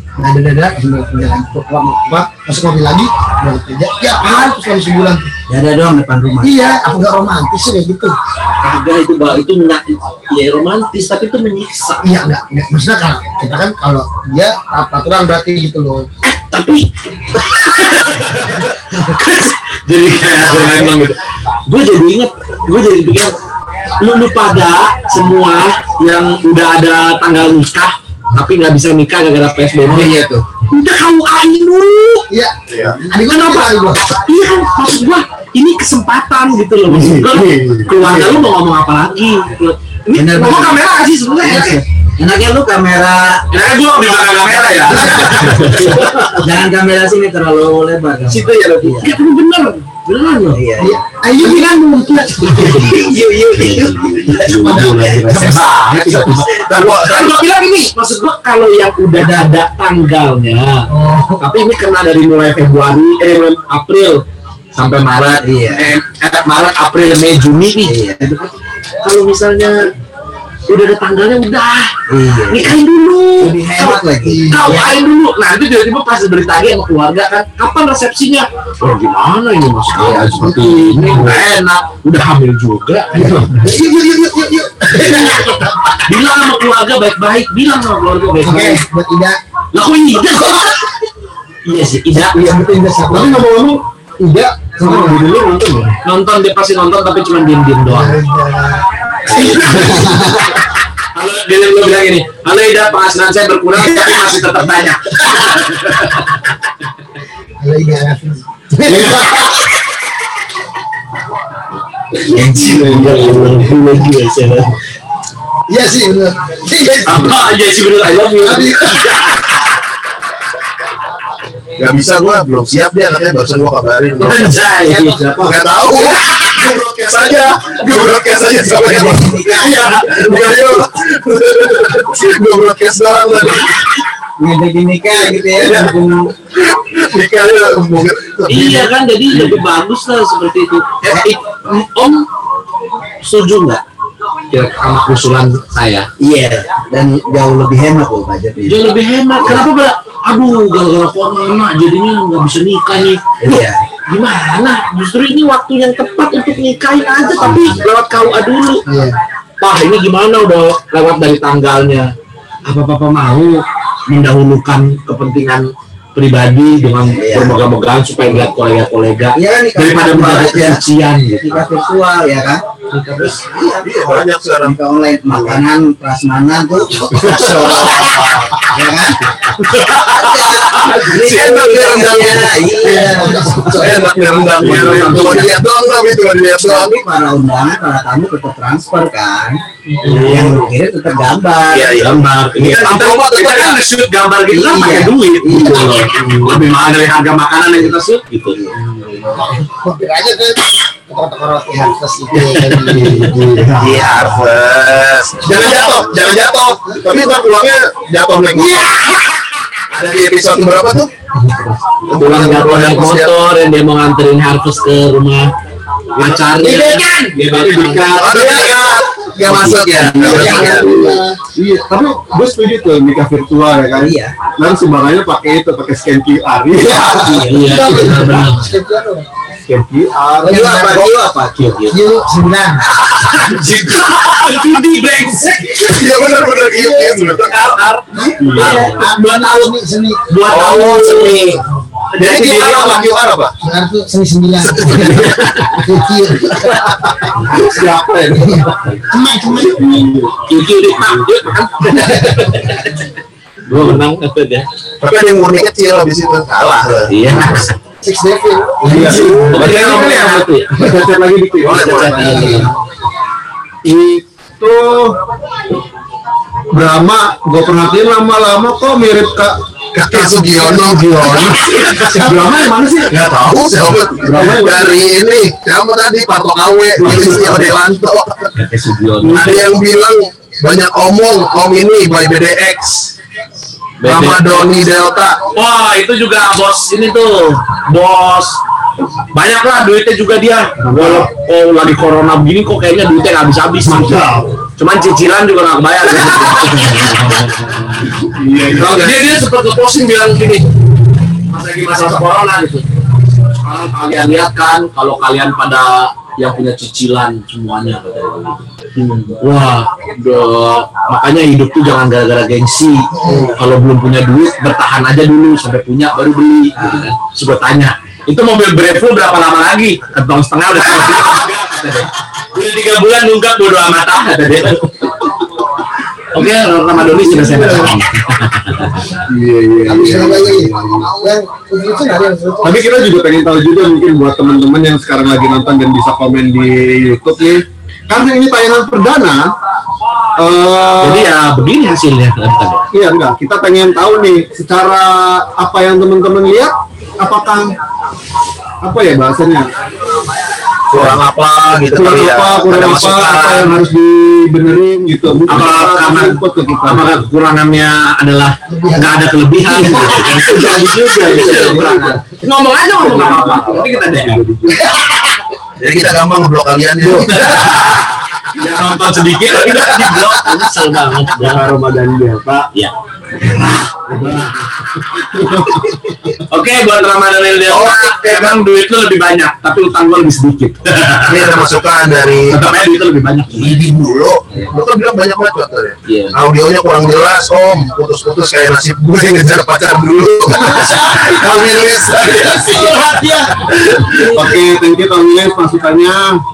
Nah ada dada sebelum jalan apa masuk mobil lagi berangkat kerja. Ya apaan? Tuh selama sebulan. Ya ada dong depan rumah. Iya apa nggak romantis sih kayak gitu. Kagak itu bah itu menyak ya romantis tapi itu menyiksa. Iya enggak, enggak. maksudnya kalau kita kan kalau dia aturan berarti gitu loh. Tapi jadi kayak gue ngomong gitu gue jadi inget gue jadi pikir lu lu pada semua yang udah ada tanggal nikah tapi nggak bisa nikah gara-gara PSBB iya tuh udah kau dulu iya Iya. adik gue kenapa iya kan maksud gua ini kesempatan gitu loh maksud gua keluarga lu mau ngomong apa lagi gitu. ini Bener, kamera sih sebenarnya enaknya lu kamera Nah, gua di belakang kamera ya. jangan kamera sini terlalu lebar kan? Situ ya, Iya, tapi bener. Beneran loh. iya iya ayo bilang dulu yuk Dan gua Kan gua bilang ini, maksud gua kalau yang udah ada tanggalnya, tapi ini kena dari mulai Februari, eh April sampai Maret, Iya. eh, eh, Maret, April, Mei, Juni nih. Iya. Kan. Kalau misalnya udah ada tanggalnya udah. Iya. nikahin dulu. Lebih hemat lagi. kawain dulu? Nanti tiba-tiba pas bertanya sama keluarga kan kapan resepsinya? Oh gimana ini mas? Iya, seperti ini enak. Udah hamil juga. Yuk, yuk, yuk, yuk, yuk, yuk. bilang sama keluarga baik-baik bilang sama keluarga Oke, baik-baik buat Ida. lah kok Ida? Iya sih Ida. Iya, betul Ida. Siapa? Tapi ngomong-ngomong, Ida sama Ibu dulu nonton ya? nonton dia pasti nonton tapi cuma diem-diem doang Halo, dia dia bilang gini, halo Ida, penghasilan saya berkurang tapi masih tetap banyak. Halo Ida. Iya sih, benar. Iya sih. Apa aja sih bener, I love you. Gak bisa gua belum siap dia katanya barusan gua kabarin. Anjay. Gak tahu. Gue broadcast aja, gue broadcast aja sama yang Iya, bukan yuk. Gue broadcast doang di nikah gitu ya. mumpung Nikahnya mungkin. Iya kan, jadi lebih bagus lah seperti itu. Eh, i- Om setuju nggak? Kira sama usulan saya. Iya, dan jauh lebih hemat loh budgetnya. Jauh lebih hemat. Kenapa Mbak? Aduh, gara-gara corona jadinya nggak bisa nikah nih. Iya. Gimana? Justru ini waktu yang tepat untuk nikahin aja, tapi lewat KUA dulu. Iya. Pak ini gimana udah lewat dari tanggalnya? Apa papa mau mendahulukan kepentingan pribadi dengan Iya. bermegah-megahan supaya lihat kolega-kolega kan nikah daripada menjaga kesucian gitu. Nikah virtual ya kan? Terus, iya banyak sekarang. Online makanan prasmanan tuh. ya kan? Ini kan enak dia rendangnya. Iya. Saya enak nih rendangnya. Cuma dilihat doang tapi cuma dilihat doang. Tapi para undangan, para tamu tetap transfer kan. Yang kirim tetap gambar. Iya, iya. gambar Ini kan kita, kan shoot gambar gitu kan Iya. pakai duit gitu loh lebih mahal dari harga makanan yang kita shoot gitu Mampir aja ke toko-toko roti harvest itu. Di harvest. Jangan jatuh, jangan jatuh. Tapi ntar pulangnya jatuh motor. Ada di episode berapa tuh? pulang jatuh naik motor yang dia mau nganterin harvest ke rumah pacarnya dia nggak- nggak masuk ya. Ya. Iya, tapi gue setuju tuh nikah virtual ya kan. Iya. Nanti sumbangannya pakai itu, pakai scan QR. Iya, iya benar-benar scan QR. Kio apa? Apa? Kio. Yuk, sembilan. itu di brengsek Iya benar-benar iya iya benar. Bulan seni. seni Jadi QR apa QR apa? Sekarang tuh seni sembilan. Kecil. Siapa ya? Cemai, cemai. cucu di makan gue menang kata dia Tapi ada yang murni kecil habis itu kalah. iya Six Devil. Iya. Berarti ngomongnya apa ya? Cacat lagi dikit. Cacat. Itu Brahma, gue perhatiin lama-lama kok mirip kak Kakak Sugiono Giono. si Brahma yang mana sih? Gak tahu siapa dari ini siapa tadi Parto Kawe dari si Odelanto. kakek Sugiono Ada yang bilang banyak omong om ini by BDX. Nama Doni Delta. Wah itu juga bos ini tuh bos banyak lah duitnya juga dia walau oh, lagi corona begini kok kayaknya duitnya nggak habis habis cuman cicilan juga nggak bayar Iya, dia dia sempat ngeposting bilang gini pas lagi masa corona gitu sekarang kalian lihat kan kalau kalian pada yang punya cicilan semuanya katanya. Hmm, Wah, udah makanya hidup tuh jangan gara-gara gengsi. Kalau belum punya duit, bertahan aja dulu sampai punya baru beli. Gitu kan. Gua tanya, itu mobil Bravo berapa lama lagi? Kantong setengah udah selesai. Udah tiga bulan nunggak bodo amat ah, kata dia. Oke, Ramadoni sudah saya bacakan. iya, iya. Tapi iya. lagi? Yang itu nggak ada yang seru. Tapi kita juga pengen tahu juga mungkin buat teman-teman yang sekarang lagi nonton dan bisa komen di YouTube nih. Karena ini tayangan perdana, eh Jadi ya begini hasilnya iya enggak, kita pengen tahu nih secara apa yang teman-teman lihat, apakah apa ya bahasanya Kurang apa gitu kurang kali ya. apa, kurang Ada apa, masukan. apa yang harus dibenerin gitu. Mungkin Apa karena input ke kita. apakah kekurangannya adalah nggak ada kelebihan? Jadi juga gitu. Ngomong aja ngomong apa-apa. Nanti kita deh. Jadi kita gampang ngeblok kalian ya. yang nonton sedikit di blok kesel banget Jangan Ramadan Delta. ya Oke, buat Ramadan ini emang duit lu lebih banyak, tapi utang gua lebih sedikit. Ini ada masukan dari Tetap aja duit lu lebih banyak. Idi dulu. Lu kan bilang banyak banget katanya. Iya. Audionya kurang jelas, Om. Putus-putus kayak nasib gue yang ngejar pacar dulu. Kami nulis. Oke, thank you Tom Williams masukannya.